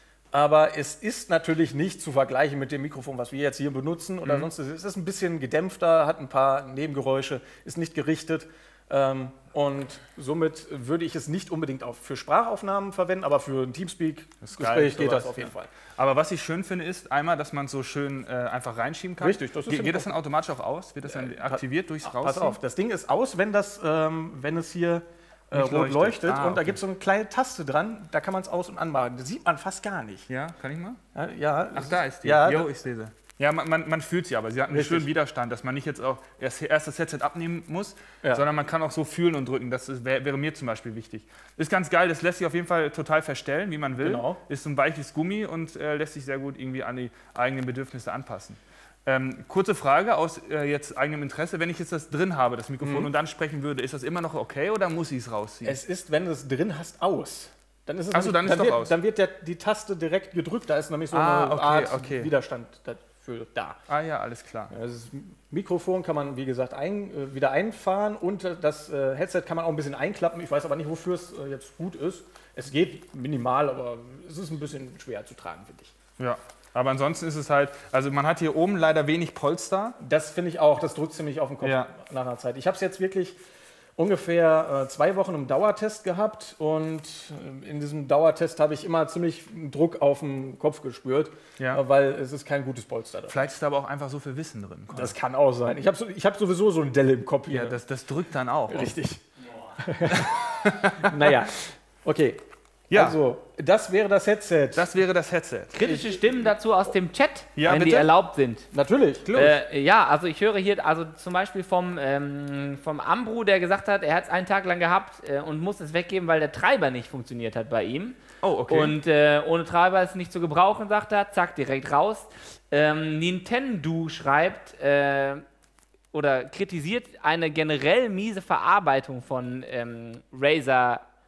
Aber es ist natürlich nicht zu vergleichen mit dem Mikrofon, was wir jetzt hier benutzen oder sonst. Es ist ein bisschen gedämpfter, hat ein paar Nebengeräusche, ist nicht gerichtet. Ähm, und somit würde ich es nicht unbedingt auch für Sprachaufnahmen verwenden, aber für ein Teamspeak-Gespräch geht das auf jeden ja. Fall. Aber was ich schön finde, ist einmal, dass man es so schön äh, einfach reinschieben kann. Richtig, das ist Ge geht das dann automatisch auch aus? Wird das dann aktiviert durchs Rausziehen? Pass auf, das Ding ist aus, wenn, das, ähm, wenn es hier äh, rot leuchtet. leuchtet. Ah, und da okay. gibt es so eine kleine Taste dran, da kann man es aus- und anmachen. Das sieht man fast gar nicht. Ja, kann ich mal? Ja, ja, Ach, da ist die. Ja, jo, da- ich sehe sie. Ja, man, man, man fühlt sie aber. Sie hat einen Richtig. schönen Widerstand, dass man nicht jetzt auch erst, erst das Headset abnehmen muss, Ja. sondern man kann auch so fühlen und drücken. Das ist, wär, wäre mir zum Beispiel wichtig. Ist ganz geil, das lässt sich auf jeden Fall total verstellen, wie man will. Genau. Ist so ein weiches Gummi und äh, lässt sich sehr gut irgendwie an die eigenen Bedürfnisse anpassen. Ähm, kurze Frage aus äh, jetzt eigenem Interesse. Wenn ich jetzt das drin habe, das Mikrofon, Mhm. und dann sprechen würde, ist das immer noch okay oder muss ich es rausziehen? es ist, wenn du es drin hast, aus. Dann ist es Ach so, nämlich- dann ist doch wird, aus. Dann wird der, die Taste direkt gedrückt, da ist nämlich so Ah, eine okay, Art okay. Widerstand dafür da. ah ja, alles klar. Ja, Das Mikrofon kann man, wie gesagt, ein, äh, wieder einfahren und äh, das äh, Headset kann man auch ein bisschen einklappen. Ich weiß aber nicht, wofür es jetzt gut ist. Es geht minimal, aber es ist ein bisschen schwer zu tragen, finde ich. Ja. Aber ansonsten ist es halt, also man hat hier oben leider wenig Polster. Das finde ich auch, das drückt ziemlich auf den Kopf Ja. nach einer Zeit. Ich habe es jetzt wirklich ungefähr äh, zwei Wochen im Dauertest gehabt und äh, in diesem Dauertest habe ich immer ziemlich Druck auf den Kopf gespürt, Ja. äh, weil es ist kein gutes Polster da. Vielleicht ist da aber auch einfach so viel Wissen drin. Das kann auch sein. Ich habe so, ich hab sowieso so eine Delle im Kopf hier. ja, das, das drückt dann auch. Richtig. naja, okay. Ja. Also, das wäre das Headset. Das wäre das Headset. Kritische Stimmen dazu aus dem Chat, Ja, wenn die bitte. erlaubt sind. Natürlich. Äh, ja, also ich höre hier, also zum Beispiel vom, ähm, vom Ambru, der gesagt hat, er hat es einen Tag lang gehabt äh, und muss es weggeben, weil der Treiber nicht funktioniert hat bei ihm. Oh, okay. Und äh, ohne Treiber ist nicht zu gebrauchen, sagt er. Zack, direkt raus. Ähm, Nintendo schreibt, äh, oder kritisiert eine generell miese Verarbeitung von ähm, Razer